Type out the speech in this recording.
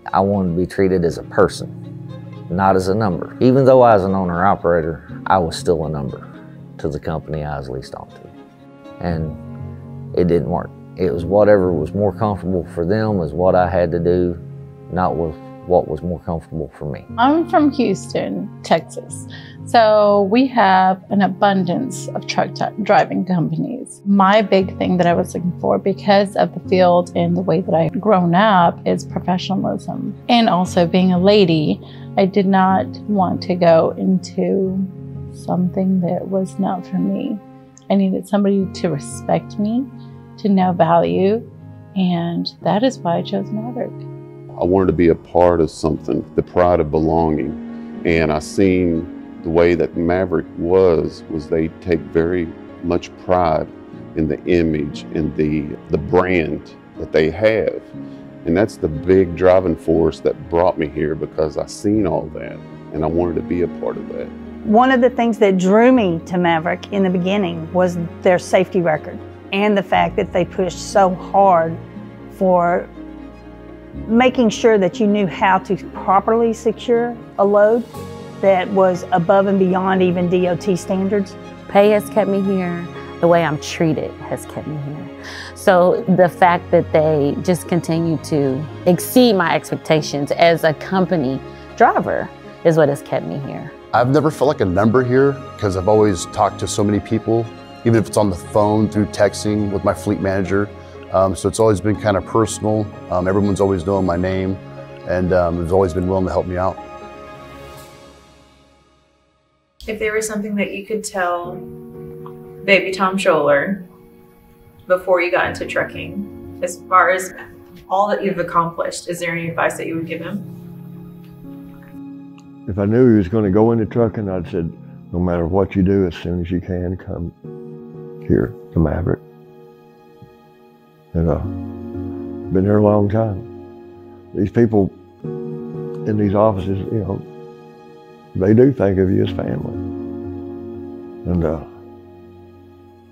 I wanted to be treated as a person, not as a number. Even though I was an owner operator, I was still a number to the company I was leased on to. And it didn't work. It was whatever was more comfortable for them is what I had to do, not with what was more comfortable for me. I'm from Houston, Texas. So we have an abundance of truck driving companies. My big thing that I was looking for because of the field and the way that I've grown up is professionalism. And also being a lady, I did not want to go into something that was not for me. I needed somebody to respect me, to know value, and that is why I chose Maverick. I wanted to be a part of something, the pride of belonging. And I seen the way that Maverick was, was they take very much pride in the image and the, the brand that they have. And that's the big driving force that brought me here because I seen all that and I wanted to be a part of that. One of the things that drew me to Maverick in the beginning was their safety record and the fact that they pushed so hard for making sure that you knew how to properly secure a load that was above and beyond even DOT standards. Pay has kept me here. The way I'm treated has kept me here. So the fact that they just continue to exceed my expectations as a company driver is what has kept me here. I've never felt like a number here because I've always talked to so many people, even if it's on the phone, through texting with my fleet manager. Um, so it's always been kind of personal. Um, everyone's always known my name and um, has always been willing to help me out. If there was something that you could tell baby Tom Scholler before you got into trucking, as far as all that you've accomplished, is there any advice that you would give him? If I knew he was going to go into trucking, I'd said, no matter what you do, as soon as you can, come here to Maverick. And uh, been here a long time. These people in these offices, you know, they do think of you as family. And uh,